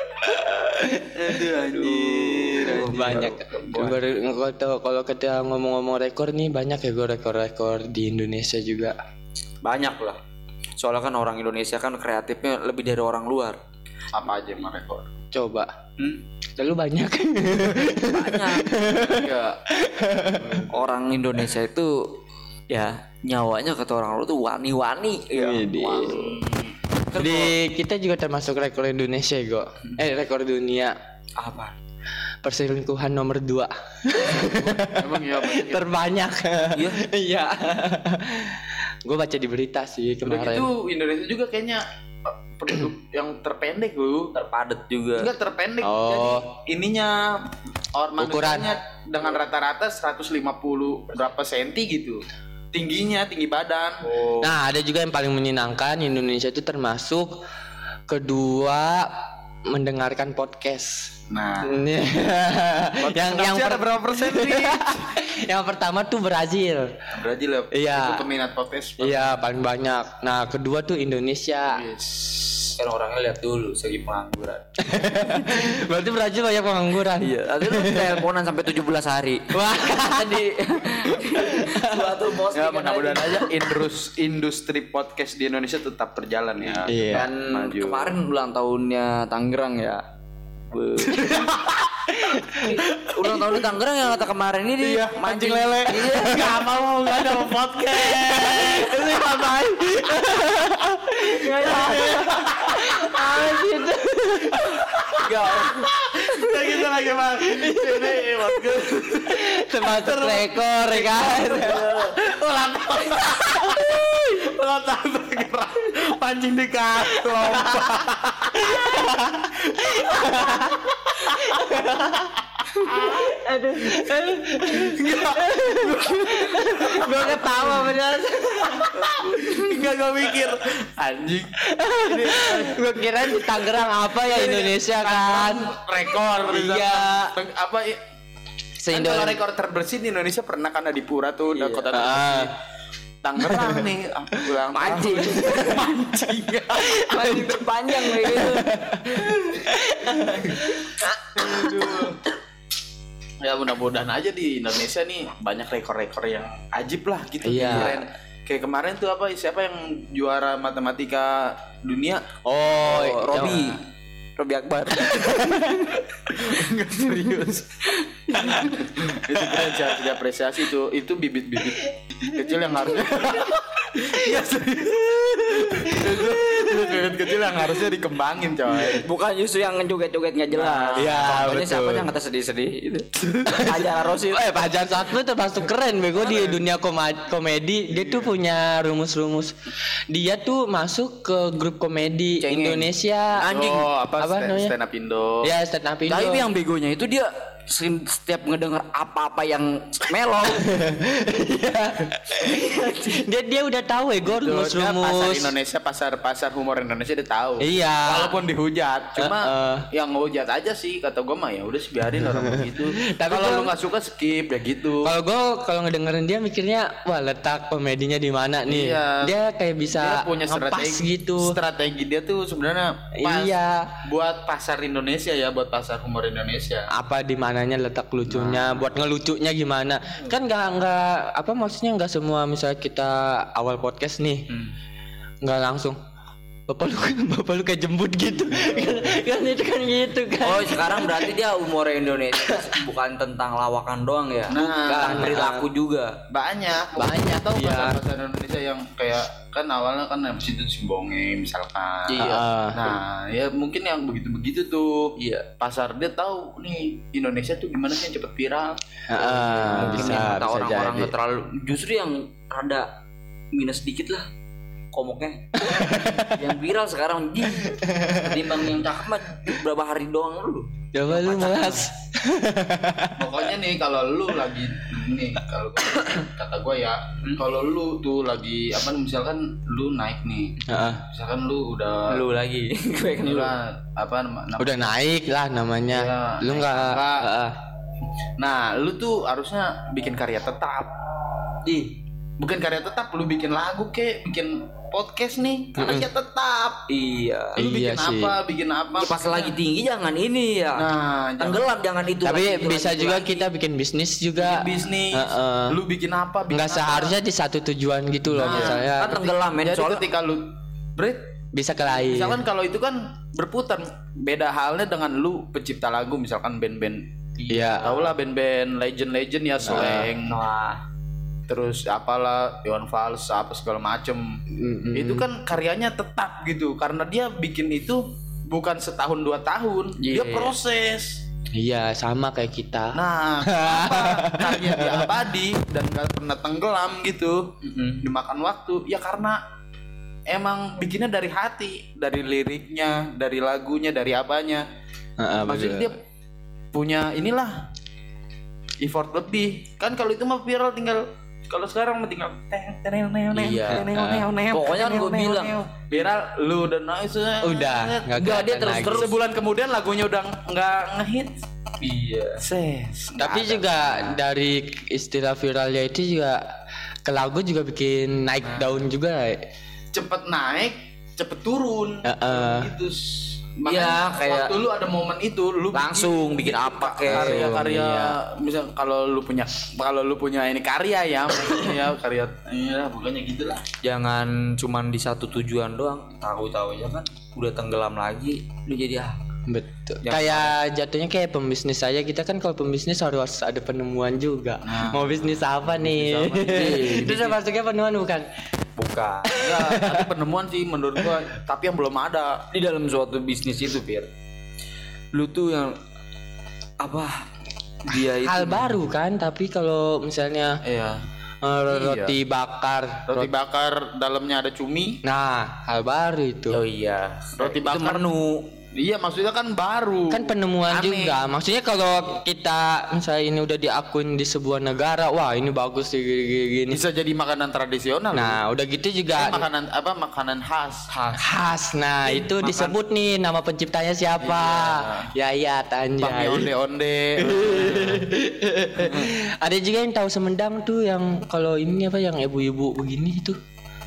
Aduh anjir. Aduh, banyak Baru- kalau- kalau kita ngomong-ngomong rekor nih banyak ya gue rekor-rekor di Indonesia juga banyak lah soalnya kan orang Indonesia kan kreatifnya lebih dari orang luar Apa aja yang merekor? coba Hmm? lalu banyak banyak Iya. Enggak. orang Indonesia itu ya nyawanya kata orang luar tuh wani-wani ya Widih. di kita juga termasuk rekor Indonesia go eh rekor dunia apa perselingkuhan nomor dua Emang ya banyak. terbanyak Iya? iya gue baca di berita sih Udah kemarin gitu Indonesia juga kayaknya eh, penduduk yang terpendek lu. terpadat juga Enggak terpendek. Oh. Jadi ininya or Ukuran. manusianya dengan rata-rata 150 berapa senti gitu. Tingginya, tinggi badan. Oh. Nah, ada juga yang paling menyenangkan Indonesia itu termasuk kedua mendengarkan podcast. Nah, yang yang Indonesia ada per- berapa persen sih? yang pertama tuh Brazil. Berarti lah Iya. itu peminat podcast. Iya, paling banyak. Nah, kedua tuh Indonesia. Iya. Yes. kan orangnya lihat dulu segi pengangguran Berarti Brazil banyak pengangguran. iya ada lu teleponan sampai 17 hari Wah, di suatu Ya, postingan mudah-mudahan aja industri, industri podcast di Indonesia tetap berjalan ya. Iya. dan Maju. Kan kemarin ulang tahunnya Tangerang ya Be- ulang tahunnya Tangerang yang kata kemarin ini Iya, mancing mancing lele. iya Gak mau, gak Oh, ada mau podcast. ini ngapain? Kita kita lagi bang. Ini podcast. Termasuk rekor ya kan. Ulang tahun. Ulang tahun tergerak. Pancing di kartu. Gue ketawa bener. Enggak gue mikir. Anjing. Gue kira di Tangerang apa ya Indonesia kan. Rekor. Iya. Teng- Apa i- kan Seindo kalau rekor terbersih di Indonesia pernah kan di Pura tuh udah kota Ah. terbersih. Tangerang nih, Ah, aku ulang tahun. mancing mancing mancing terpanjang kayak gitu ya mudah-mudahan aja di Indonesia nih banyak rekor-rekor yang ajib lah gitu Iya. keren kayak kemarin tuh apa siapa yang juara matematika dunia Oh, Robi Robi. Robi Akbar nggak serius itu keren sih harus diapresiasi itu itu bibit-bibit kecil yang harusnya Iya serius itu bibit kecil yang harusnya dikembangin coy bukan justru yang ngejoget-joget nggak jelas Iya, Contohnya siapa betul. yang kata sedih-sedih itu aja Rosi Eh, Fajar Satlu termasuk keren bego di dunia koma- komedi. Dia tuh punya rumus-rumus. Dia tuh masuk ke grup komedi Cengeng. Indonesia. Anjing. oh apa, Apa stand, namanya? stand up Indo Ya stand up Indo. tapi yang begonya itu dia sering- setiap ngedengar apa-apa yang melo dia dia udah tahu ya gue Itu dia pasar rumus-rumus. Indonesia pasar pasar humor Indonesia dia tahu Iya. gitu. walaupun dihujat cuma Heeh. yang ngehujat aja sih kata gue mah ya udah sih biarin orang begitu Tapi tapi kalau gua- lu nggak suka skip ya gitu Kalau gue kalau ngedengerin dia mikirnya wah letak komedinya di mana nih. Iya. Dia kayak bisa ngepas gitu. strategi dia tuh sebenarnya pas Iya. buat pasar Indonesia ya buat pasar humor Indonesia apa di mananya letak Nah. lucunya buat ngelucunya gimana kan nggak nggak apa maksudnya nggak semua misalnya kita awal podcast nih Hmm. nggak langsung bapak lu kan, bapak lu kayak jembut gitu kan, kan itu kan gitu kan Oh sekarang berarti dia umur Indonesia bukan tentang lawakan doang ya, Nah. tentang perilaku juga. banyak Banyak, tau iya. pasar pasar Indonesia yang kayak kan awalnya kan yang situ simbonge misalkan Ah, nah ya mungkin yang begitu begitu tuh Iya. pasar dia tahu nih Indonesia tuh gimana sih yang cepet viral ah, ah, Mungkin bisa yang kata bisa orang-orang jadi nggak terlalu, justru yang rada minus dikit lah komoknya. yang viral sekarang jing ketimbang yang cakep mah berapa hari doang dulu. coba lu malas Pokoknya nih kalau lu lagi nih kalau gua- kata gue ya, kalau lu tuh lagi apa misalkan lu naik nih, Ah, misalkan lu udah Lu lagi, gue kan ini Iya. lu. lah apa nama udah naik lah namanya Iya, lu naik nggak tangga. ah, ah. Nah, lu tuh harusnya bikin karya tetap. Ih, Bukan karya tetap, lu bikin lagu kek, bikin podcast nih, karya tetap. iya. Lu bikin Iya sih. Iya, apa, bikin apa. Pas lagi tinggi jangan ini ya. Nah, jangan Tenggelam jangan itu. Tapi lagi, itu bisa lagi, itu juga lagi. kita bikin bisnis juga. bisnis. Heeh. Lu bikin apa, bikin Nggak apa. seharusnya di satu tujuan gitu loh Nah, misalnya kan tenggelam men Jadi soalnya. ketika lu break, bisa ke Iya. lain. misalkan kalau itu kan berputar. Beda halnya dengan lu pencipta lagu, misalkan band-band. Iya. Tau lah band-band legend-legend ya, slang. Nah, terus apalah Iwan Fals apa segala macem Hmm. itu kan karyanya tetap gitu karena dia bikin itu bukan setahun dua tahun dia Iya. proses Iya, sama kayak kita. nah kenapa karya dia abadi dan gak pernah tenggelam gitu dimakan waktu ya karena emang bikinnya dari hati dari liriknya dari lagunya dari apanya Heeh, maksudnya bener. dia punya inilah effort lebih kan kalau itu mah viral tinggal kalau sekarang mah tinggal teng, teng, teng, teng, Iya, teng, teng, teng, teng, Pokoknya kan teng, gua teng, bilang. teng. viral lu udah noise eh, Udah, nggak, dia nggak kelihatan terus lagi. terus sebulan kemudian lagunya udah nggak ngehit iya ses nggak Tapi ada. juga dari istilah viralnya itu juga ke lagu juga bikin naik Nah. daun juga. Heeh. cepet naik cepet turun Heeh. gitu s- Iya, Makanya kayak- waktu lu ada momen itu lu langsung bikin apa kek. Iya. karya-karya iya. misal kalau lu punya kalau lu punya ini karya ya ya karya ya pokoknya gitulah Jangan cuman di satu tujuan doang. Tahu-tahu aja kan udah tenggelam lagi lu jadi ah. Betul. Ya. Yang kayak jatuhnya kayak pembisnis aja kita kan kalau pembisnis harus ada penemuan juga. Nah. Mau bisnis apa nih? Itu saya masuknya penemuan bukan? Bukan. ya tapi penemuan sih menurut gua tapi yang belum ada di dalam suatu bisnis itu, Pir. Lu tuh yang apa? Dia itu Hal baru kan, tapi kalau misalnya ya eh, roti bakar. roti bakar dalamnya ada cumi Nah, hal baru itu. Oh iya. roti Itu bakar menu iya maksudnya kan baru kan penemuan juga maksudnya kalau kita misalnya ini udah diakuin di sebuah negara wah ini bagus sih, gini, gini, gini. bisa jadi makanan tradisional nah udah gitu loh. juga makanan apa makanan khas khas nah itu disebut nih nama penciptanya siapa ya Iya, ya tanya Pakai onde-onde ada juga yang tahu semendang tuh yang kalau ini apa yang ibu-ibu begini itu